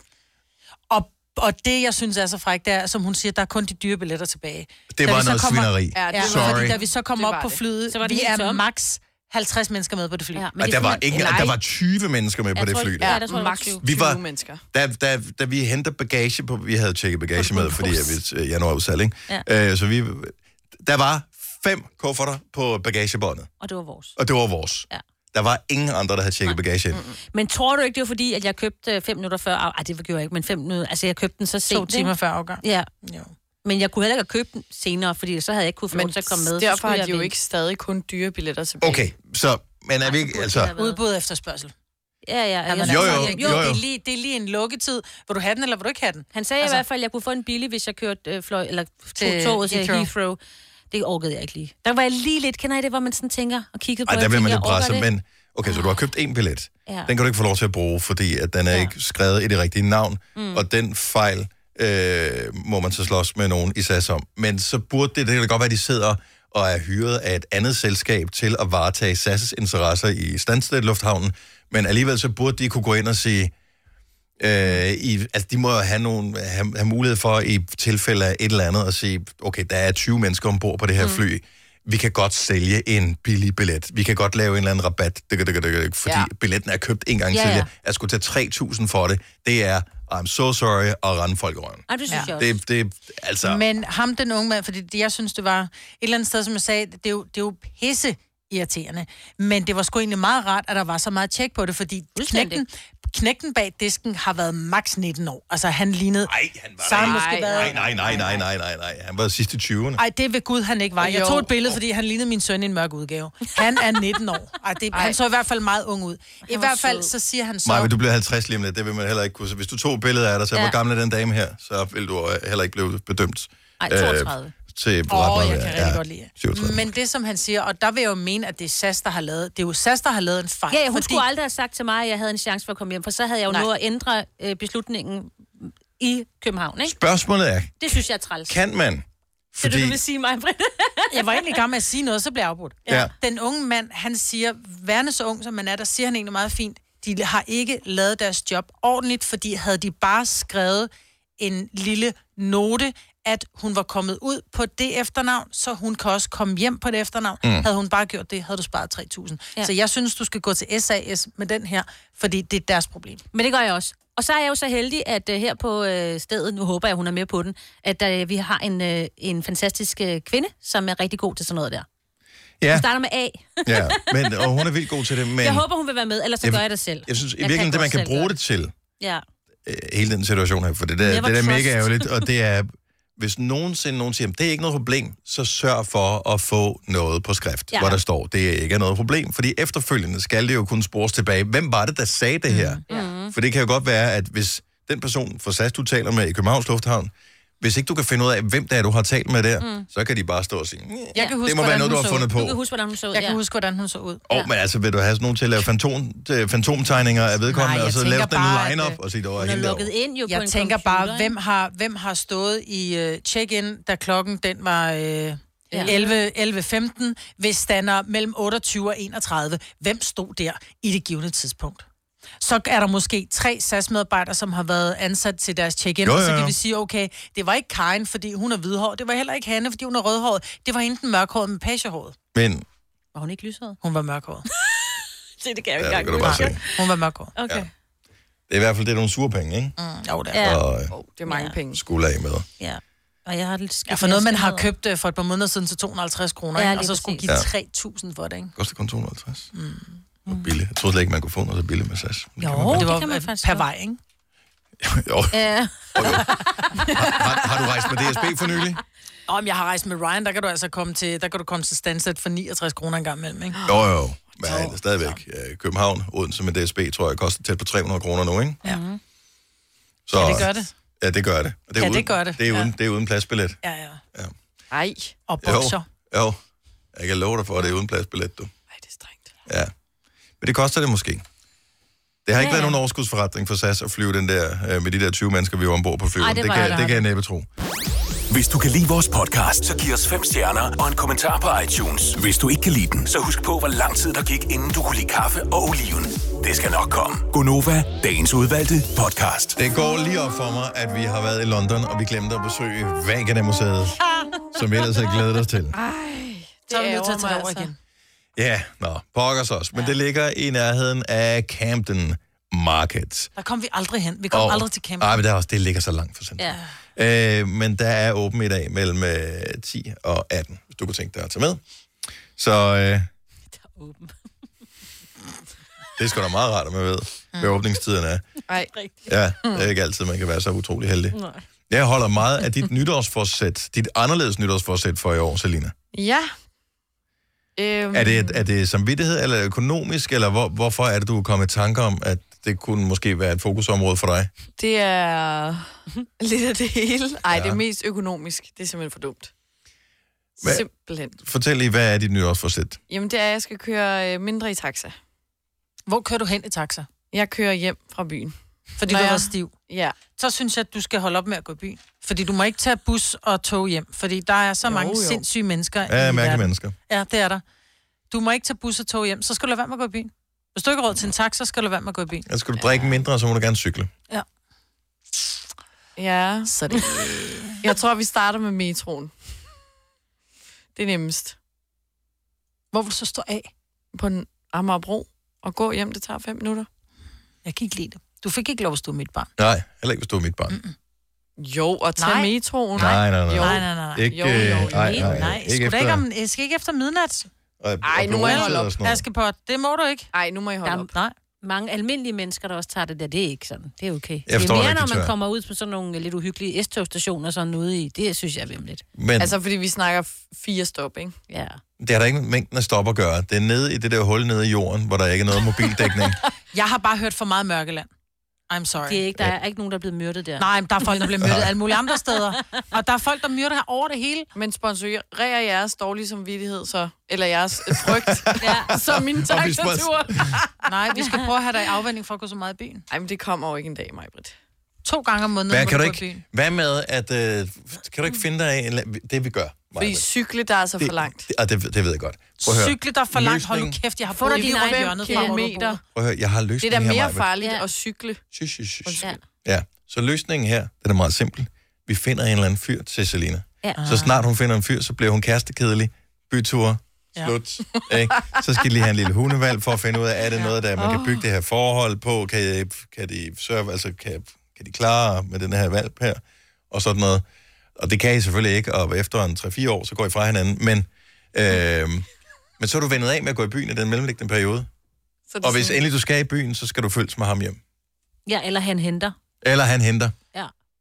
Og, og det, jeg synes er så frækt, det er, som hun siger, der er kun de dyre billetter tilbage. Det var vi så noget kommer, svineri. Ja, det Sorry. var, fordi da vi så kom Det op var på det. flyet, Så så var var det vi helt er tom. max 50 mennesker med på det fly. Ja, Og der var, ikke, der var 20 mennesker med på det fly. Ja, jeg tror, max 20 Vi var- mennesker. Da, da, da vi henter bagage på, vi havde tjekket bagage med, fordi jeg, vidste, øh, januar udsalg, ikke? Ja. Ja. Øh, så vi, der var fem kufferter på bagagebåndet, Og det var vores. og det var vores. Ja. Der var ingen andre, der havde tjekket bagage ind. Men tror du ikke, det var fordi, at jeg købte 5 minutter før? af- Ej, det gjorde jeg ikke, men 5 minutter. Altså, jeg købte den så sent. timer ikke? før afgang. Ja. Jo. Men jeg kunne heller ikke have købt den senere, fordi så havde jeg ikke kunne få lov til at komme med. Så derfor skulle har jeg de jo vente. ikke stadig kun dyre billetter tilbage. Okay, så, men er vi ikke, altså... Udbud efter spørgsel. Ja, ja. Ja, jeg- Jo, jo, jo, jo. Det, er lige, det er lige en lukketid. Vil du have den, eller vil du ikke have den? Han sagde altså, i hvert fald, at jeg kunne få en billig, hvis jeg kørte øh, fløj, eller til Til toget til Heathrow. Heathrow. Det orkede jeg ikke lige. Der var jeg lige lidt, kender I det, hvor man sådan tænker og kiggede på, Ej, og der bliver man tænker, lidt orker presset, det? Ah. men... Okay, så du har købt en billet. Ja. Den kan du ikke få lov til at bruge, fordi at den er ja. ikke skrevet i det rigtige navn, Mm. mm. og den fejl øh, må man så slås med nogen i SAS om. Men så burde det, det kan da godt være, at de sidder og er hyret af et andet selskab til at varetage SAS' interesser i Stansted Lufthavnen, men alligevel så burde de kunne gå ind og sige, øh, i, altså de må jo have, nogle, have, have mulighed for i tilfælde af et eller andet at sige, okay, der er 20 mennesker ombord på det her mm. fly, vi kan godt sælge en billig billet. Vi kan godt lave en eller anden rabat, dyk, dyk, dyk, dyk, fordi Ja. ja. billetten er købt en gang Ja, ja, ja. tidligere. Jeg skulle tage 3.000 for det. Det er, I'm so sorry, at rende folk i røven. Ej, det synes jeg også. Det, det, altså, Men... Men ham, den unge mand, fordi det- jeg synes, det var et eller andet sted, som jeg sagde, det er jo, det er jo pisse irriterende. Men det var sgu egentlig meget rart, at der var så meget tjek på det, fordi knægten, knægten bag disken har været maks 19 år. Altså, han lignede... Nej, han så har han måske nej, været... nej, nej, nej, nej, nej, nej. Han var sidst i 20'erne. Ej, det ved Gud, han ikke var. Jeg Jo. tog et billede, fordi han lignede min søn i en mørk udgave. Han er 19 år. Ej, det, Ej. han så i hvert fald meget ung ud. I hvert fald, så siger han så... Maja, men du bliver 50 lige om lidt, det vil man heller ikke kunne. Så hvis du tog et billede af dig, så Ja. ja. hvor gammel er den dame her, så vil du øh, heller ikke blive bedømt. Ej, øh, 32. til Åh, ret meget jeg værd. kan rigtig godt lide. 37. Men det, som han siger, og der vil jeg jo mene, at det er SAS, der har lavet, det er jo SAS, der har lavet en fejl. Ja, hun fordi... skulle aldrig have sagt til mig, at jeg havde en chance for at komme hjem, for så havde jeg jo Nej. nået at ændre øh, beslutningen i København, ikke? Spørgsmålet er, Det synes jeg er træls. kan man? Fordi... Altså. Det er Fordi det, du vil sige mig, Britt. jeg var egentlig i gang med at sige noget, så blev jeg afbrudt. Ja. Den unge mand, han siger, værende så ung som man er, der siger han egentlig meget fint, de har ikke lavet deres job ordentligt, fordi havde de bare skrevet en lille note, at hun var kommet ud på det efternavn, så hun kan også komme hjem på det efternavn. Mm. Mm. Havde hun bare gjort det, havde du sparet 3.000. Ja. Ja. Så jeg synes, du skal gå til SAS med den her, fordi det er deres problem. Men det gør jeg også. Og så er jeg jo så heldig, at uh, her på uh, stedet, nu håber jeg, hun er med på den, at uh, vi har en, uh, en fantastisk uh, kvinde, som er rigtig god til sådan noget der. Ja. Ja, Hun starter med A. ja men, og hun er vildt god til det, men... Men... Jeg håber, hun vil være med, ellers så gør jeg det selv. Jeg synes i kan virkeligheden, det godt man kan selv bruge gøre det til, Ja. øh, hele den situation her, for det der, det Never der er mega trust. ærgerligt, og det er, hvis nogensinde nogen siger, "Jamen, det er ikke noget problem, så sørg for at få noget på skrift, Ja. ja. hvor der står, det ikke er noget problem, fordi efterfølgende skal det jo kunne spores tilbage. Hvem var det, der sagde det her? Mm. For det kan jo godt være, at hvis den person fra SAS, du taler med i Københavns Lufthavn, hvis ikke du kan finde ud af, hvem det er, du har talt med der, Mm. mm. så kan de bare stå og sige, "Mm." Jeg kan huske, Det må være hvordan noget, hun du har så fundet ud. på. Du kan huske, hvordan hun så ud. Jeg kan ja. huske, hvordan hun så ud. Åh, oh, men altså, vil du have sådan nogen til at lave fantom, øh, fantomtegninger af vedkommende, Nej, jeg og så tænker lave den bare, line-up, at, og sige, det var hun er hende lukket derovre." ind jo jeg på en tænker computer, bare, ikke? hvem har, hvem har stået i øh, check-in, da klokken den var øh, 11, 11.15, hvis den er mellem 28 og 31. Hvem stod der i det givende tidspunkt? Så er der måske tre SAS-medarbejdere, som har været ansat til deres check-in, Jo, og jo, så jo. kan vi sige, okay, det var ikke Karen, fordi hun er hvidhåret, det var heller ikke Hanne, fordi hun er rødhåret, det var enten mørkhåret med pagehåret. Men Var hun ikke lyshåret? Hun var mørkhåret. Se, det kan jeg jo Ja, ikke det engang kan du bare huske. se. Hun var mørkhåret. Okay. Ja. Det er i hvert fald det er nogle sure penge, ikke? Mm, jo, det er. Ja. Og, øh, Det er mange ja. penge. skulle af med. Ja. Og jeg har lidt skidt Ja, for noget, man har med- købt øh, for et par måneder siden til 250 kroner, Ja, ja, lige og så skulle præcis. give Ja. 3.000 for det, ikke? Koster kun 250. Mm. Billigt. Jeg troede slet ikke, man kunne få noget så billigt med SAS. Jo, godt. det, det var kan man øh, per vej, ikke? jo. Ja. Har, har du rejst med DSB for nylig? Om jeg har rejst med Ryan, der kan du altså komme til, der kan du komme til standsat for 69 kroner en gang imellem, ikke? Jo, jo. Men stadigvæk. øh, København, Odense med DSB, tror jeg, koster tæt på 300 kroner nu, ikke? Ja. Mm-hmm. Så, ja, det gør det. Ja, det gør det. Og Ja, uden, det gør det. Det er, uden, Ja. det er uden pladsbillet. Ja, ja. Ja. Ej. Og bukser. Jo, jo. Jeg kan love dig for, at det er uden pladsbillet, du. Nej, det er strengt. Ja. Men det koster det måske. Det har ikke Ja, været ja. nogen overskudsforretning for SAS at flyve den der, øh, med de der 20 mennesker, vi var ombord på flyveren. Ej, det det, var kan, jeg da det kan jeg aldrig. næppe tro. Hvis du kan lide vores podcast, så giv os fem stjerner og en kommentar på iTunes. Hvis du ikke kan lide den, så husk på, hvor lang tid der gik, inden du kunne lide kaffe og oliven. Det skal nok komme. Gonova, dagens udvalgte podcast. Det går lige op for mig, at vi har været i London, og vi glemte at besøge Vagana-museet, som vi ellers havde glædet os til. Så er vi nødt til ærgrer at tage mig over altså. igen. Ja, nå, pokkers os. Men det ligger i nærheden af Camden Market. Der kom vi aldrig hen. Vi kom Og- aldrig til camp. Ej, men det, er også, det ligger så langt for centrum. Ja. Øh, men der er åben i dag mellem øh, 10 og 18, hvis du kunne tænke dig at tage med. Så... Øh, det er sgu da meget rart, at man ved, Mm. hvad åbningstiderne er. Nej. Ja, det er ikke altid, man kan være så utrolig heldig. Jeg holder meget af dit nytårsforsæt, dit anderledes nytårsforsæt for i år, Selina. Ja. Øhm, Er det, Mm. er det samvittighed eller økonomisk, eller hvor, hvorfor er det, du er kommet i tanke om, at det kunne måske være et fokusområde for dig? Det er lidt af det hele. Ej, Ja. ja. det er mest økonomisk. Det er simpelthen for dumt. Hvad- Simpelthen. Fortæl lige, hvad er dit nytårsforsæt? Jamen, det er, at jeg skal køre øh, mindre i taxa. Hvor kører du hen i taxa? Jeg kører hjem fra byen. Fordi Når du har jeg- været stiv. Ja. Så synes jeg, at du skal holde op med at gå i byen. Fordi du må ikke tage bus og tog hjem. Fordi der er så Jo, jo, mange jo. jo. sindssyge mennesker. i Ja, mærkelige verden. mennesker. Ja, det er der. Du må ikke tage bus og tog hjem. Så skal du lade være med at gå i byen. Hvis du ikke har råd til en taxa, så skal du lade være med at gå i byen. Altså, skal du drikke mindre, så må du gerne cykle. Ja. Så det... jeg tror, vi starter med metroen. Det er nemmest. Hvor vil du så stå af? På en Amagerbro og gå hjem. Det tager fem minutter. Jeg kan ikke lide det. Du fik ikke lov at stå mit barn. Nej, heller ikke, hvis du er mit barn. Mm-mm. Jo, og tage Nej. metroen. Nej, nej, nej. Jo. Nej, nej, nej. nej. Ikke, øh, nej, nej, nej. ikke efter- Ikke efter... ikke om, jeg skal ikke efter midnat. Nej, Askepot, det må du ikke. Nej, nu må jeg holde der, op. Nej. Mange almindelige mennesker, der også tager det der, det er ikke sådan. Det er okay. Jeg det forstår er det mere, ikke, det når tør man jeg. kommer ud på sådan nogle lidt uhyggelige S-togstationer sådan ude i. Det synes jeg er vemmeligt. Men- Altså, fordi vi snakker f- fire stop, ikke? Ja. Det har der ikke mængden af stop at gøre. Det er nede i det der hul nede i jorden, hvor der ikke er noget mobildækning. Jeg har bare hørt for meget Mørkeland. I'm sorry. Det er ikke, der er ikke nogen, der er blevet myrdet der. Nej, men der er folk, der bliver myrdet Nej. alle mulige andre steder. Og der er folk, der myrder her over det hele. Men sponsorerer jeres dårlige samvittighed så, eller jeres øh, frygt, ja. så min Og vi spons- taktatur. Nej, vi skal prøve at have dig i afvending for at gå så meget i byen. Ej, men det kommer jo ikke en dag, Majbrit. To gange om måneden Hvad, må kan du gå i byen. ikke, hvad med, at øh, kan du ikke finde dig af en, la- det, vi gør? Fordi cykle, der er så for langt. Det, ah, det, det ved jeg godt. Prøv at høre. Cykle dig for langt, hold nu Løsningen- kæft, jeg har Få fået dig lige dine rundt i fem hjørnet fra, hvor du kilometer. Prøv at høre, jeg har Det er løsningen da her, mere Maja. farligt at cykle. Shush, shush, shush. Undskyld. Ja, så løsningen her, den er meget simpel. Vi finder en eller anden fyr til Selina. Ja. Ah. Så snart hun finder en fyr, så bliver hun kærestekedelig. Byture. Slut. Ikke? Så skal de lige have en lille hundevalg for at finde ud af, er det noget, der man kan bygge det her forhold på? Kan, kan de serve, altså kan, kan de klare med den her valg her? Og sådan noget. Og det kan I selvfølgelig ikke, og efter en 3-4 år, så går I fra hinanden. Men, øh, men så er du vendet af med at gå i byen i den mellemliggende periode. Så det Og hvis sådan- endelig du skal i byen, så skal du følges med ham hjem. Ja, eller han henter. Eller han henter. Ja.